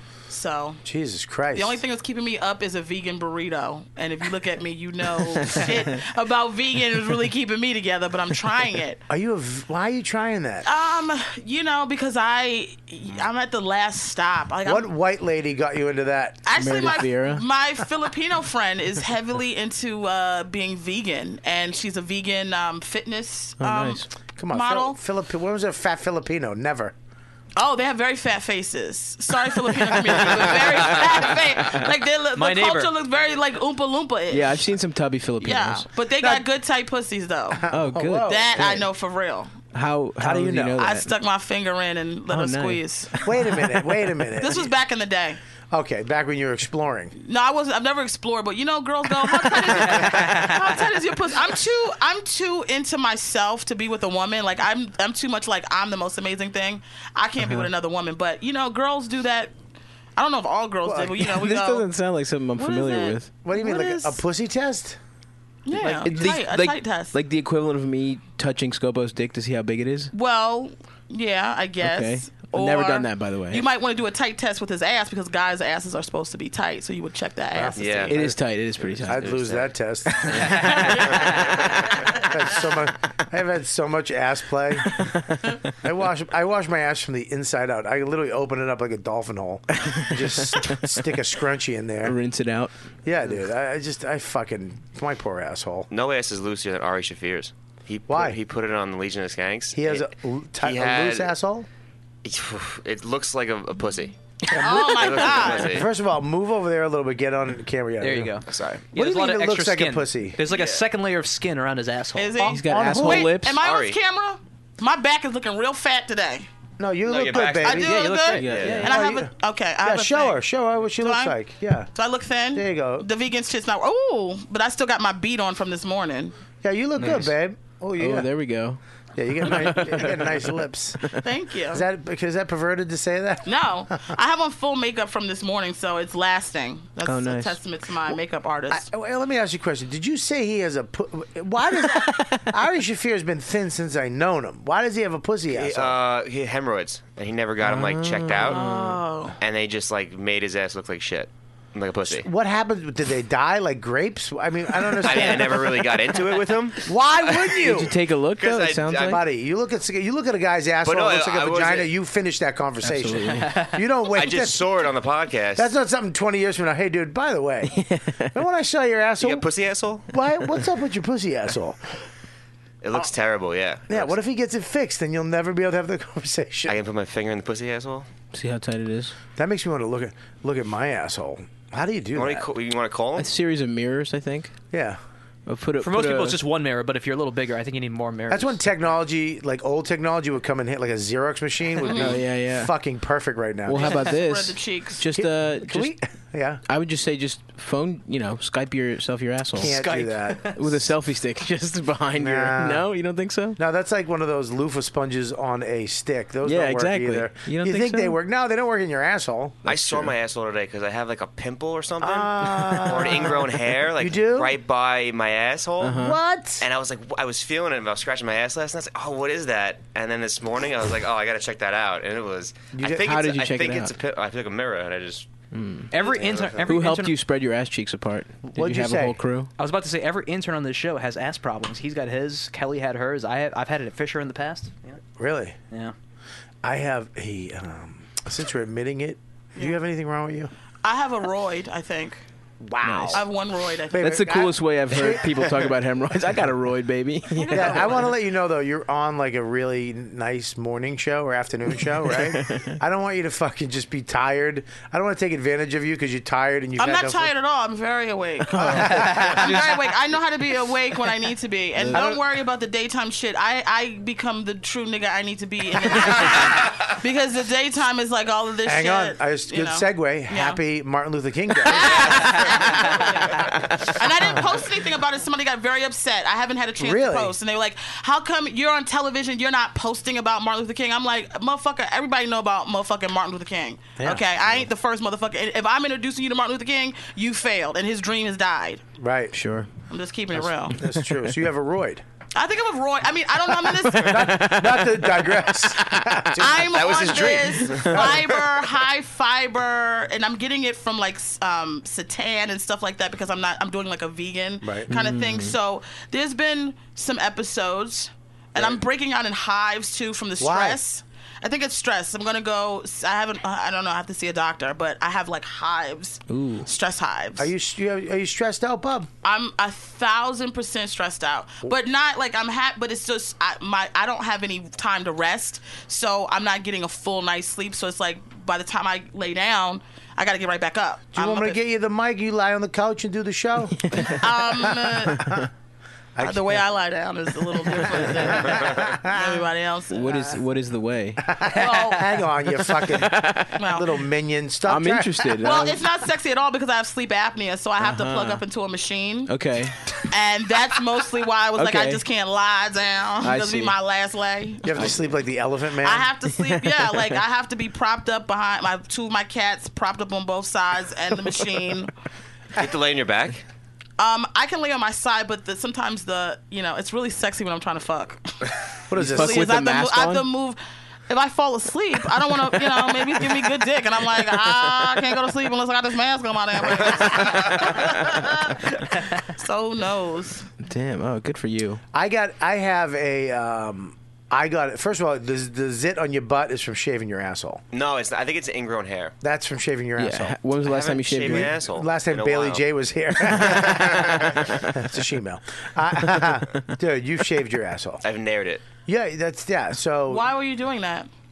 So Jesus Christ. The only thing that's keeping me up is a vegan burrito. And if you look at me, you know shit about vegan is really keeping me together, but I'm trying it. Are you? A, v- why are you trying that? Um, you know, because I I'm at the last stop. Like what I'm, white lady got you into that? actually my Meredith Vieira? my Filipino friend is heavily into uh, being vegan and she's a vegan um, fitness Oh, um, nice. Come on, model. Fili- Filip- when was a fat Filipino? Never. Oh, they have very fat faces. Sorry, Filipino community, but very fat face. Like they look, My the neighbor. culture looks very like oompa loompa ish. Yeah, I've seen some tubby Filipinos. Yeah, but they got good tight pussies though. Oh, good. whoa. That I know for real. How, how, do you know? that? I stuck my finger in and let Oh, her nice. squeeze. Wait a minute. Wait a minute. This was back in the day. okay. Back when you were exploring. No, I wasn't. I've never explored, but you know, girls go. How tight is your, how tight is your pussy? I'm too. I'm too into myself to be with a woman. Like I'm. I'm too much. Like I'm the most amazing thing. I can't Uh-huh. be with another woman. But you know, girls do that. I don't know if all girls do, but you know, we this go. doesn't sound like something I'm What is familiar it? with. What do you mean, What like is- a pussy test? yeah, It's the- tight, a like, tight test. like the equivalent of me touching Scopo's dick to see how big it is. Well, yeah, I guess. Okay. I've never done that, by the way. You might want to do a tight test with his ass because guys' asses are supposed to be tight, so you would check that ass. to see. Yeah. It is tight. It is pretty tight. I'd lose that test. I've had so much, I've had so much ass play. I wash I wash my ass from the inside out. I literally open it up like a dolphin hole. Just st- stick a scrunchie in there. Rinse it out. Yeah, dude. I, I just I fucking my poor asshole. No ass is looser than Ari Shafir's. He put, Why? he put it on the Legion of Skanks. He has a, l- ti- he a had- loose asshole. It looks like a, a pussy. Oh my It looks like a god. pussy. Ah! First of all, move over there a little bit. Get on camera. Yeah, There you go. Sorry. Yeah, What do there's you mean a lot of it extra looks like a skin. pussy? There's like a second layer of skin around his asshole. Is he? He's got On who? asshole Wait, lips. am I on Sorry. this camera? My back is looking real fat today. No, you No, look your good, back's- baby. I do yeah, you look look good. great. Yeah, yeah. And I Oh, have you- a okay. I Yeah, have a show thing. her. Show her what she Do looks I? like. Yeah. Do I look thin? There you go. The vegan shit's not. Oh, but I still got my beat on from this morning. Yeah, you look good, babe. Oh yeah. Oh, there we go. Yeah, you got, nice, you got nice lips. Thank you. Is that because that perverted to say that? no, I have on full makeup from this morning, so it's lasting. That's Oh, nice. a testament to my makeup artist. I- Oh, well, let me ask you a question. Did you say he has a? Pu- Why does Ari Shafir has been thin since I known him? Why does he have a pussy ass? Uh, he had hemorrhoids, and he never got him like checked Oh. out, and they just like made his ass look like shit, like a pussy. What happened? Did they die like grapes? I mean, I don't understand. I never really got into it with him. Why would you? Did you take a look, though, 'Cause it I- sounds I- like? buddy. You look at you look at a guy's asshole. no, it looks like I a wasn't- vagina. You finish that conversation. you don't wait. I just saw it on the podcast. That's not something 20 years from now. Hey, dude, by the way, remember when I saw your asshole? You pussy asshole? Why, what's up with your pussy asshole? It looks terrible. Yeah. Yeah, what if he gets it fixed and you'll never be able to have the conversation? I can put my finger in the pussy asshole. See how tight it is? That makes me want to look at look at my asshole. How do you do Wanna that? call- You want to call A him? series of mirrors, I think. Yeah. I'll put a, For most put people, a- it's just one mirror, but if you're a little bigger, I think you need more mirrors. That's when technology, like old technology, would come and hit like a Xerox machine would be Oh, yeah, yeah. fucking perfect right now. Well, how about this? Just uh, Can just, we- Yeah. I would just say just phone, you know, Skype yourself your asshole. Can't do Skype. that. with a selfie stick just behind Nah. your. No, you don't think so? No, that's like one of those loofah sponges on a stick. Those Yeah, don't work exactly. either. You don't think so? they work? No, they don't work in your asshole. I saw my asshole today because I have like a pimple or something, Ah. Ah. or an ingrown hair, like right by my asshole. Uh-huh. What? And I was like, I was feeling it. and I was scratching my ass last night. I was like, oh, what is that? And then this morning, I was like, oh, I gotta check that out. And it was. You I did- think how it's, did you I check it think it's a pi- I took a mirror and I just. Every Yeah, intern, that's- every Who helped intern- you spread your ass cheeks apart? Did What'd you you have say? a whole crew? I was about to say every intern on this show has ass problems. He's got his. Kelly had hers. I have. I've had it at Fisher in the past. Yeah. Really? Yeah. I have a. Um, since you're admitting it, do you have anything wrong with you? I have a roid, I think. Wow. Nice. I have one roid, I think. That's the coolest way I've heard people talk about hemorrhoids. I got a roid, baby. Yeah, I want to let you know though, you're on like a really nice morning show or afternoon show, right? I don't want you to fucking just be tired. I don't want to take advantage of you because you're tired and you. I'm not tired at all. I'm very awake. Oh. I'm very awake. I know how to be awake when I need to be. And I don't don't- worry about the daytime shit. I, I become the true nigga I need to be in the daytime. because the daytime is like all of this Hang shit. on, I just you good know? segue. Happy Martin Luther King Day. And I didn't post anything about it. Somebody got very upset. I haven't had a chance Really? to post. And they were like, how come you're on television, you're not posting about Martin Luther King? I'm like, motherfucker, everybody know about motherfucking Martin Luther King. Yeah. Okay, I ain't the first motherfucker. And If I'm introducing you to Martin Luther King, you failed and his dream has died. right? Sure. I'm just keeping it real. That's, that's true. So you have a roid. I think I'm a Roy. I mean, I don't know. I'm in this. Not to digress. I'm That was on his dream. this fiber, high fiber, and I'm getting it from like s- um, satan and stuff like that because I'm not. I'm doing like a vegan Right. kind of Mm. Mm-hmm. thing. So there's been some episodes, and I'm breaking out in hives too from the Why? stress. I think it's stress. I'm gonna go. s- I haven't. uh, I don't know. I have to see a doctor, but I have like hives, Ooh. stress hives. Are you you have- are you stressed out, bub? I'm a thousand percent stressed out, but not like I'm happy. But it's just I, my I don't have any time to rest, so I'm not getting a full night's sleep. So it's like by the time I lay down, I got to get right back up. Do you I'm want me to up at- get you the mic? You lie on the couch and do the show. um, uh, the way I lie down is a little different than everybody else. What is what is the way? Hang on, you fucking little minion. Stop. I'm trying- interested. Um, Well, it's not sexy at all because I have sleep apnea, so I have to Uh-huh. plug up into a machine, okay. and that's mostly why I was like, I Okay. just can't lie down. I This be see. my last lay. You have to sleep like the elephant man. I have to sleep. Yeah, like I have to be propped up behind my two of my cats, propped up on both sides, and the machine. You have to lay on your back. Um, I can lay on my side, but the, sometimes the you know it's really sexy when I'm trying to fuck. What is this? Please, I, have to move, I have to move. If I fall asleep, I don't want to, you know, maybe give me good dick, and I'm like, ah, I can't go to sleep unless I got this mask on my damn face. so knows. Damn. Oh, good for you. I got. I have a. Um, I got it. First of all, the, the zit on your butt is from shaving your asshole. No, it's. Not, I think it's ingrown hair. That's from shaving your Yeah, asshole. ha- when was the I last time you haven't shaved shaved your- my asshole Last in time a Bailey while. J was here. it's a shemale. dude, you've shaved your asshole. I've nared it. Yeah, that's yeah. So Why were you doing that?